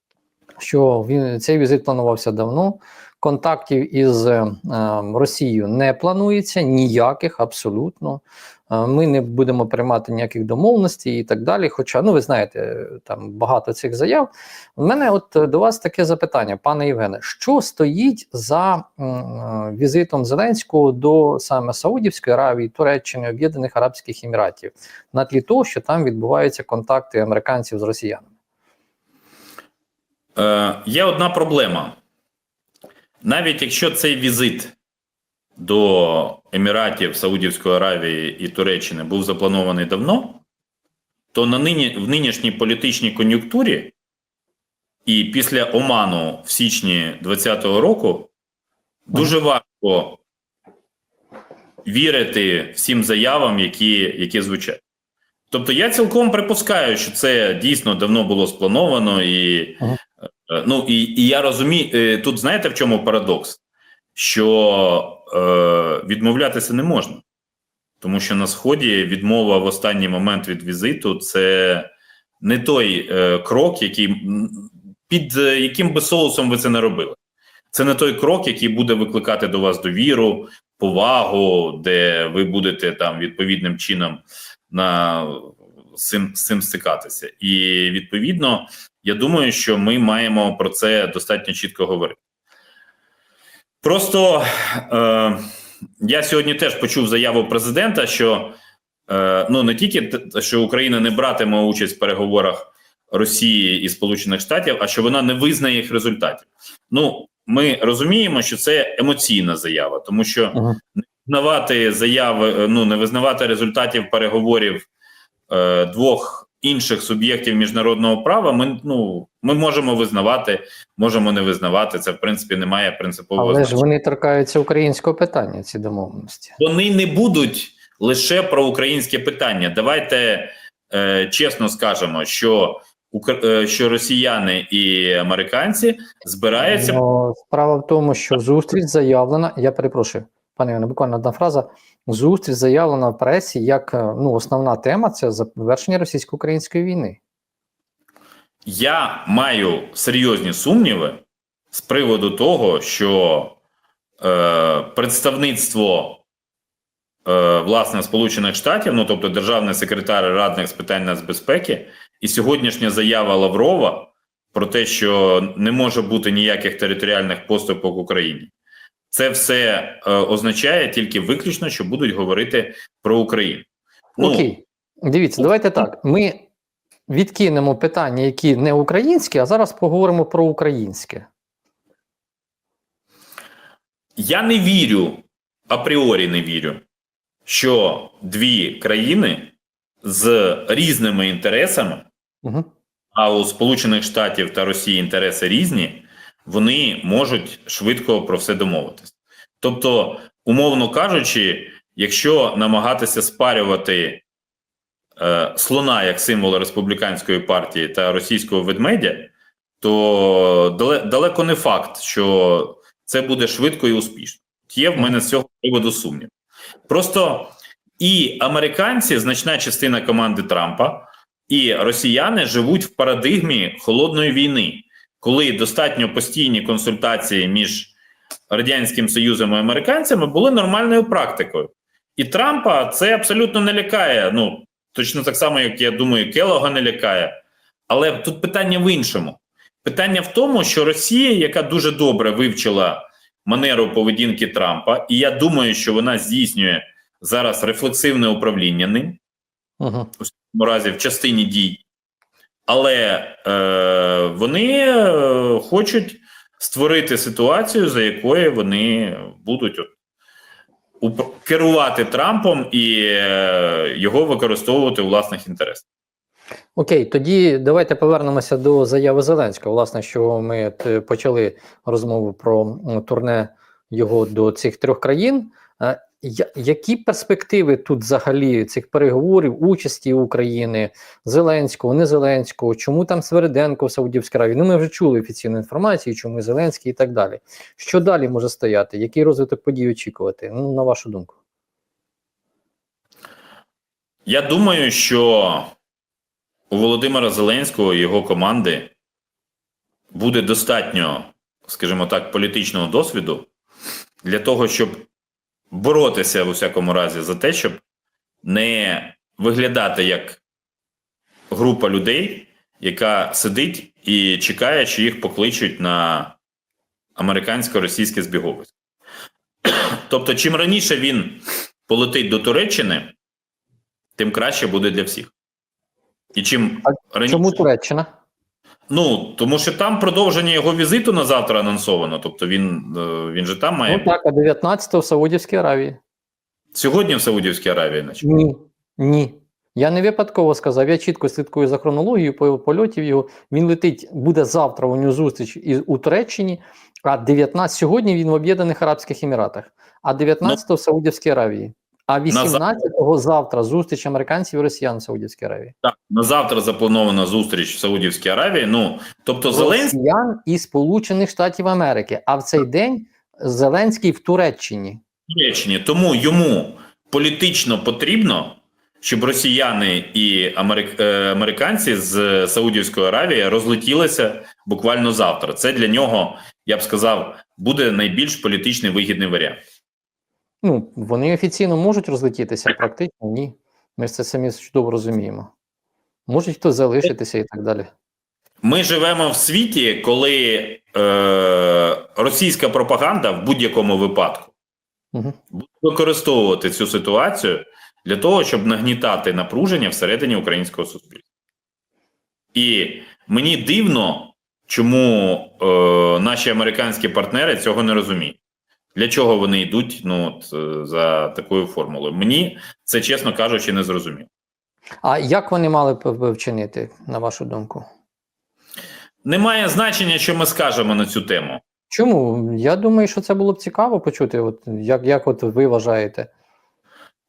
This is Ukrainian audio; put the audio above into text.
що він цей візит планувався давно. Контактів із е, Росією не планується ніяких абсолютно. Е, Ми не будемо приймати ніяких домовленостей і так далі. Хоча, ну ви знаєте, там багато цих заяв. У мене от до вас таке запитання, пане Євгене, що стоїть за е, візитом Зеленського до саме Саудівської Аравії, Туреччини, Об'єднаних Арабських Еміратів, на тлі того, що там відбуваються контакти американців з росіянами? Е, є одна проблема. Навіть якщо цей візит до Еміратів, Саудівської Аравії і Туреччини був запланований давно, то на нині, в нинішній політичній кон'юнктурі і після Оману в січні 2020 року дуже важко вірити всім заявам, які, які звучать. Тобто я цілком припускаю, що це дійсно давно було сплановано і. Ага. Е, Ну і, і я розумію, е, тут знаєте в чому парадокс? Що е, відмовлятися не можна, тому що на сході відмова в останній момент від візиту це не той е, крок, який під е, яким би соусом ви це не робили. Це не той крок, який буде викликати до вас довіру, повагу, де ви будете там відповідним чином на з цим, з цим стикатися. І відповідно, я думаю, що ми маємо про це достатньо чітко говорити. Просто е, я сьогодні теж почув заяву президента, що е, ну не тільки що Україна не братиме участь в переговорах Росії і Сполучених Штатів, а що вона не визнає їх результатів. Ну, ми розуміємо, що це емоційна заява, тому що Ага. визнавати заяви, е, ну не визнавати результатів переговорів е, двох інших суб'єктів міжнародного права. Ми ну ми можемо визнавати, можемо не визнавати. Це в принципі не має принципового Але ж вони торкаються українського питання, ці домовленості. Вони не будуть лише про українське питання. Давайте е, чесно скажемо, що Укр- е, що росіяни і американці збираються Ну, справа в тому, що зустріч заявлена. Я перепрошую, пане Іване, буквально одна фраза. Зустріч заявлена в пресі як е, ну, основна тема це завершення російсько-української війни. Я маю серйозні сумніви з приводу того, що е, представництво е, власне Сполучених Штатів, ну тобто державний секретар радник з питань нацбезпеки, і сьогоднішня заява Лаврова про те, що не може бути ніяких територіальних поступок Україні, це все е, означає тільки виключно, що будуть говорити про Україну. Ну, Окей, дивіться, давайте так. Ми відкинемо питання, які не українські, а зараз поговоримо про українське. Я не вірю, апріорі не вірю, що дві країни з різними інтересами, Угу. а у Сполучених Штатів та Росії інтереси різні, вони можуть швидко про все домовитись. Тобто, умовно кажучи, якщо намагатися спарювати е, слона як символ республіканської партії та російського ведмедя, то далеко не факт, що це буде швидко і успішно. Є в мене з цього приводу сумнів. Просто і американці, значна частина команди Трампа, і росіяни живуть в парадигмі холодної війни, коли достатньо постійні консультації між Радянським Союзом і американцями були нормальною практикою. І Трампа це абсолютно не лякає. Ну точно так само, як я думаю, Келога не лякає. Але тут питання в іншому. Питання в тому, що Росія, яка дуже добре вивчила манеру поведінки Трампа, і я думаю, що вона здійснює зараз рефлексивне управління ним Угу. у всякому разі в частині дій, але е, вони е, хочуть створити ситуацію, за якою вони будуть от, керувати Трампом і е, його використовувати у власних інтересах. Окей, тоді давайте повернемося до заяви Зеленського. Власне, що ми е, почали розмову про турне його до цих трьох країн. Які перспективи тут взагалі цих переговорів, участі України, Зеленського, не Зеленського, чому там Свериденко в Саудівській Аравії? Ну, ми вже чули офіційну інформацію, чому Зеленський і так далі. Що далі може стояти? Який розвиток подій очікувати? Ну, на вашу думку. Я думаю, що у Володимира Зеленського і його команди буде достатньо, скажімо так, політичного досвіду для того, щоб боротися в усякому разі за те, щоб не виглядати як група людей, яка сидить і чекає, чи їх покличуть на американсько-російське збіговисько. Тобто, чим раніше він полетить до Туреччини, тим краще буде для всіх. І чим А раніше. Чому Туреччина? Ну, тому що там продовження його візиту на завтра анонсовано. Тобто він, е, він же там має Ну так, а 19-го в Саудівській Аравії. сьогодні в Саудівській Аравії, наче. Ні, ні. Я не випадково сказав, я чітко слідкую за хронологією по польотів його. Він летить, буде завтра у нього зустріч із у Туреччині, а 19 сьогодні він в Об'єднаних Арабських Еміратах, а 19-го в Саудівській Аравії. А 18-го завтра зустріч американців і росіян в Саудівській Аравії. Так, на завтра запланована зустріч в Саудівській Аравії. Ну, тобто, Зеленський Росіян і Сполучених Штатів Америки. А в цей день Зеленський в Туреччині. Туреччині. Тому йому політично потрібно, щоб росіяни і америк... е, американці з Саудівської Аравії розлетілися буквально завтра. Це для нього, я б сказав, буде найбільш політичний вигідний варіант. Ну, вони офіційно можуть розлетітися, практично ні. Ми ж це самі чудово розуміємо. Можуть хтось залишитися і так далі. Ми живемо в світі, коли е, російська пропаганда в будь-якому випадку Угу. буде використовувати цю ситуацію для того, щоб нагнітати напруження всередині українського суспільства. І мені дивно, чому е, наші американські партнери цього не розуміють. Для чого вони йдуть ну, от, е, за такою формулою? Мені це, чесно кажучи, не зрозуміло. А як вони мали б б вчинити, на вашу думку? Немає значення, що ми скажемо на цю тему. Чому? Я думаю, що це було б цікаво почути, от, як, як от ви вважаєте.